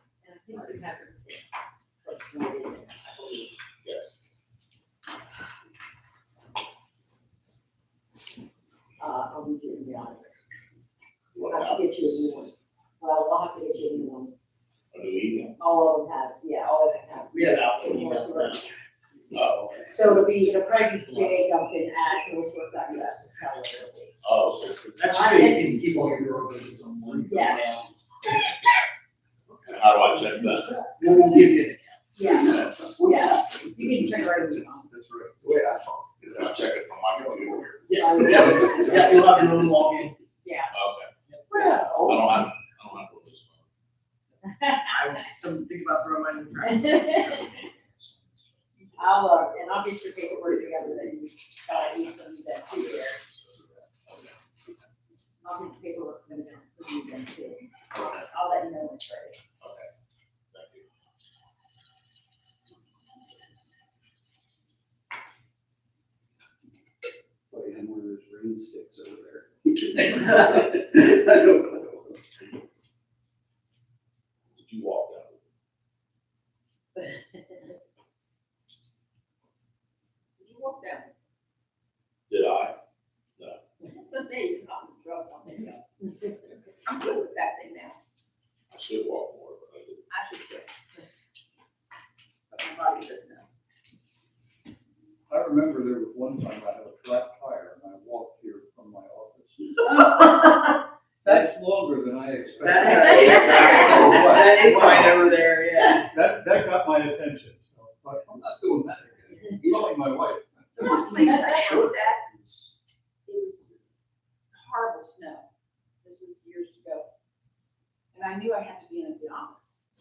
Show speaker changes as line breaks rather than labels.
And I think we have it. Let's move it in, I believe.
Yes.
Uh, I'll read you in the audience. We'll
What
have to
happened?
get you a new one. Well, we'll have to get you a new one.
A new email.
All of them have, yeah, all of them have.
We have outfit emails now.
Oh, okay.
So it'll be the Frank J. Duncan at Hillsborough.us is how it'll be.
Oh, so
That's just so you can keep all your orders on one email.
Yes.
how do I check that?
We'll we'll give you.
Yeah,
That's
yeah, you can turn right around.
right, the way I talk.
Can I check it from my computer?
Yes.
Yes.
Yeah, you'll have your own login.
Okay. I
Well.
don't have, I don't have one of those.
I will, something think about throwing mine in the trash.
I'll, uh, and I'll get your paperwork together that you, uh, need to do that too there. I'll get the paperwork from them, from you then too. I'll, I'll let you know when it's ready.
Okay. Thank you.
Play in one of those rain sticks over there. I don't know what it was.
Did you walk down?
Did you walk down?
Did I?
I was gonna say, you caught the drug on the hill. I'm good with that thing now.
I should walk more, but I didn't.
I should check. But my body doesn't know.
I remember there was one time I had a flat tire and I walked here from my office. That's longer than I expected.
That is right over there, yeah.
That, that got my attention, so I thought, I'm not doing that again. Calling my wife.
The last place I showed that is, it was horrible snow. This was years ago. And I knew I had to be in the office.